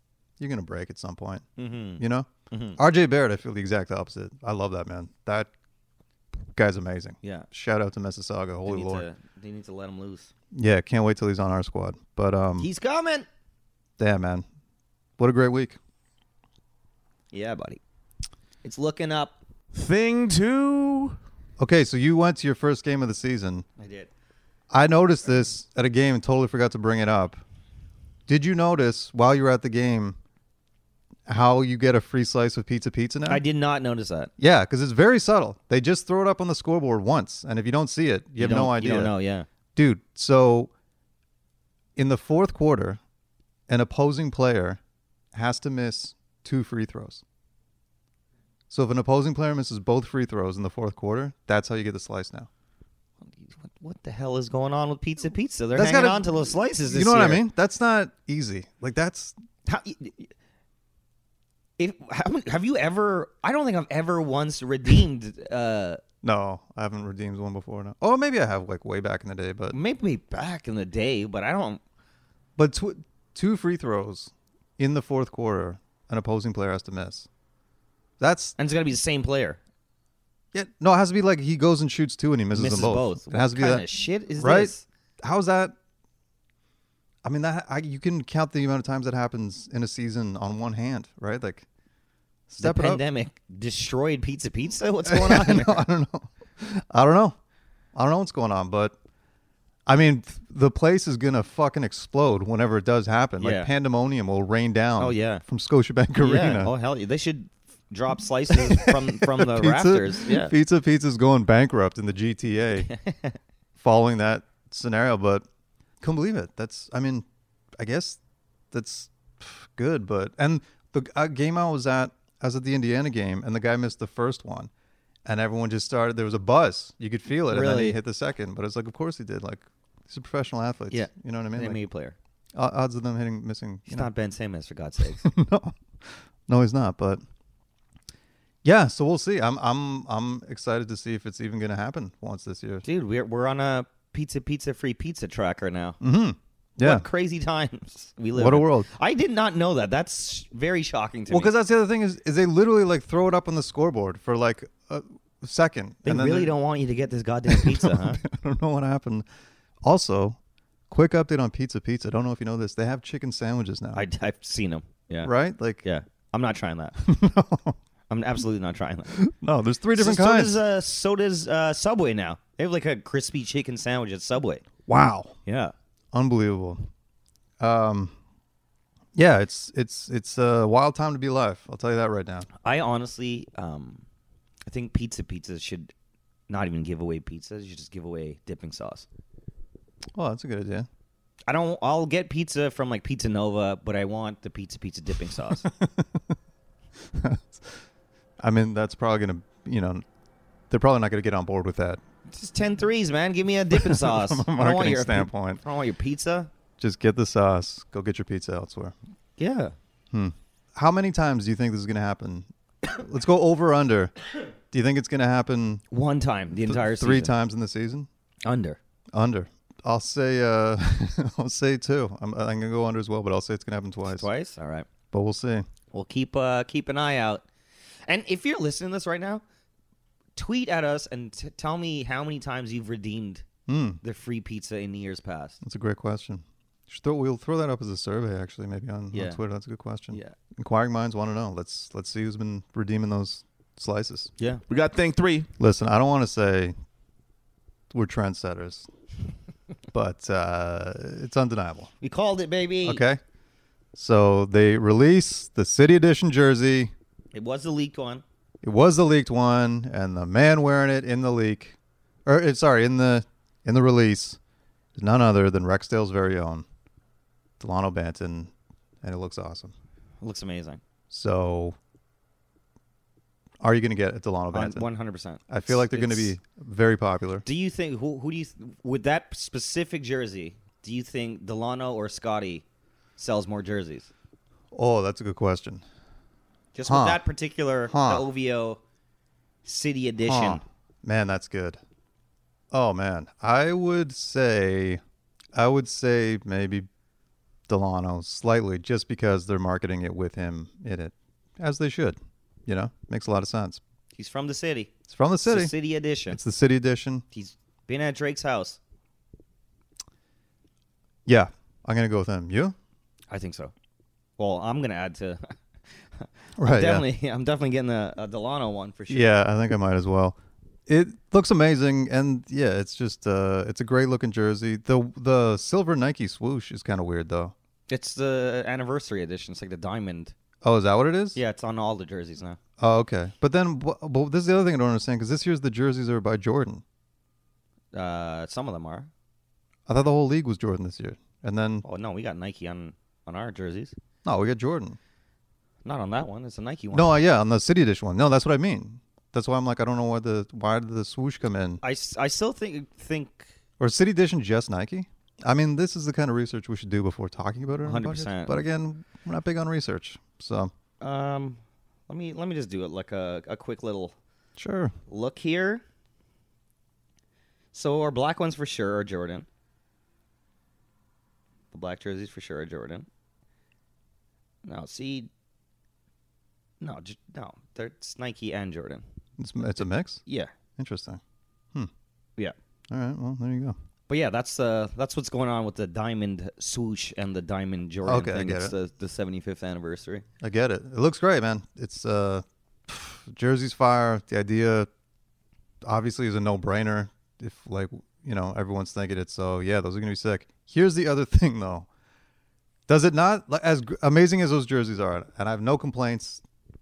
you're gonna break at some point. Mm-hmm. You know, RJ Barrett. I feel the exact opposite. I love that man. That guy's amazing. Yeah. Shout out to Mississauga. They Holy need, lord. to, they need to let him lose. Yeah. Can't wait till he's on our squad. But um, He's coming. damn man, what a great week. Yeah, buddy. It's looking up. Thing two. Okay, so you went to your first game of the season. I did. I noticed this at a game and totally forgot to bring it up. Did you notice while you were at the game how you get a free slice of pizza pizza now? I did not notice that. Yeah, because it's very subtle. They just throw it up on the scoreboard once, and if you don't see it, you, have don't- no idea. You don't know, yeah. Dude, so in the fourth quarter, an opposing player has to miss two free throws. So if an opposing player misses both free throws in the fourth quarter, that's how you get the slice now. What, what the hell is going on with Pizza Pizza? They're That's hanging gotta- on to those slices. This you know what I year. mean? That's not easy. Like that's How, if, how many- have you ever? I don't think I've ever once redeemed. Uh, no, I haven't redeemed one before. No. Oh, maybe I have like way back in the day, but maybe back in the day, but I don't. but tw- two free throws in the fourth quarter, an opposing player has to miss. That's And it's gonna be the same player. yeah. No, it has to be like he goes and shoots two and he misses, Misses them both. both. It has to be what kind that of shit is right? this? How's that? I mean that I, you can count the amount of times that happens in a season on one hand, right? Like step the it up. pandemic destroyed Pizza Pizza. What's going on? here? I don't know. I don't know. I don't know what's going on, but I mean, th- the place is gonna fucking explode whenever it does happen. Yeah. Like pandemonium will rain down. Oh, yeah. from Scotiabank Yeah. Arena. Oh hell, yeah. they should drop slices from from the pizza, rafters. uh, Yeah. Pizza Pizza's going bankrupt in the GTA following that scenario, but couldn't believe it. That's I mean, I guess that's good, but and the uh, game I was at, I was at the Indiana game and the guy missed the first one. And everyone just started there was a buzz. You could feel it and then Really? he hit the second, but it's like of course he did. Like these are professional athletes. Yeah. You know what I mean? Name Like, me a player. o- odds of them hitting missing He's not Ben Simmons for God's sakes. no, no, he's not. But yeah, so we'll see. I'm I'm I'm excited to see if it's even going to happen once this year. Dude, we're we're on a pizza pizza free pizza tracker now. Mm-hmm. Yeah. What crazy times we live. What a in. world. I did not know that. That's sh- very shocking to Well, me. because that's the other thing is is they literally like throw it up on the scoreboard for like a second. they and then really they're- don't want you to get this goddamn pizza, huh? I don't know what happened. Also, quick update on Pizza Pizza. I don't know if you know this. They have chicken sandwiches now, I, I've seen them. Yeah. right? Like, Yeah. I'm not trying that. I'm absolutely not trying that. no, there's three different so, kinds. So does, uh, so does uh, Subway now. They have like a crispy chicken sandwich at Subway. Wow. Yeah. Unbelievable. Um yeah, it's it's it's a wild time to be alive. I'll tell you that right now. I honestly, um, I think Pizza Pizza should not even give away pizzas. You should just give away dipping sauce. Oh, that's a good idea. I don't. I'll get pizza from like Pizza Nova, but I want the Pizza Pizza dipping sauce. I mean, that's probably gonna you know, they're probably not gonna get on board with that. just ten threes, man. Give me a dipping sauce. From a I don't want marketing your- standpoint. I don't want your pizza. Just get the sauce. Go get your pizza elsewhere. Yeah. How many times do you think this is gonna happen? Let's go over under. Do you think it's gonna happen One time the th- entire three season. times in the season? under. Under. I'll say uh I'll say two. I'm I'm gonna go under as well, but I'll say it's gonna happen twice. Twice. All right. But we'll see. We'll keep uh, keep an eye out. And if you're listening to this right now, tweet at us and t- tell me how many times you've redeemed the free pizza in years past. Hmm. That's a great question. Should throw- we'll throw that up as a survey, actually, maybe on, on Yeah. Twitter. That's a good question. Yeah. Inquiring minds want to know. Let's let's see who's been redeeming those slices. Yeah. We got thing three. Listen, I don't want to say we're trendsetters, but uh, it's undeniable. We called it, baby. Okay. So they release the City Edition jersey. It was the leaked one. It was the leaked one, and the man wearing it in the leak, or eh, sorry, in the in the release, is none other than Rexdale's very own Delano Banton, and it looks awesome. It looks amazing. So, are you going to get a Delano Banton? One hundred percent. I feel like they're going to be very popular. Do you think who who do you th- with that specific jersey? Do you think Delano or Scotty sells more jerseys? Oh, that's a good question. Just Huh. with that particular Huh. the OVO City Edition. Huh. Man, that's good. Oh man, I would say, I would say maybe Delano slightly, just because they're marketing it with him in it, as they should. You know, makes a lot of sense. He's from the city. It's from the It's the city. city Edition. It's the city edition. He's been at Drake's house. Yeah, I'm gonna go with him. You? I think so. Well, I'm gonna add to. Right. yeah. definitely, I'm definitely getting a, a Delano one for sure. Yeah, I think I might as well. It looks amazing, and yeah, it's just uh, it's a great looking jersey. the The silver Nike swoosh is kind of weird, though. It's the anniversary edition. It's like the diamond. Oh, is that what it is? Yeah, it's on all the jerseys now. Oh, okay. But then, wh- but this is the other thing I don't understand because this year's the jerseys are by Jordan. Uh, some of them are. I thought the whole league was Jordan this year, and then Oh no, we got Nike on on our jerseys. no, we got Jordan. Not on that one. It's a Nike one. No, yeah, on the City Edition one. No, that's what I mean. That's why I'm like, I don't know why the why did the swoosh come in I, s- I still think think or City Edition just Nike. I mean, this is the kind of research we should do before talking about it. on the podcast. 100%. But again, we're not big on research, so um let me let me just do it like a, a quick little sure. look here. So our black ones for sure are Jordan. The black jerseys for sure are Jordan. No, see, no, j- no, they're- it's Nike and Jordan. It's it's a mix. Yeah, Interesting. yeah, All right. Well, there you go. but yeah, that's uh that's what's going on with the diamond swoosh and the diamond Jordan Okay, I thing. get it's it. the the seventy fifth anniversary. I get it. It looks great, man. It's uh Jersey's fire. The idea obviously is a no-brainer if like, you know, everyone's thinking it. So, yeah, those are going to be sick. Here's the other thing though. Does it not like, as gr- amazing as those jerseys are, and I have no complaints.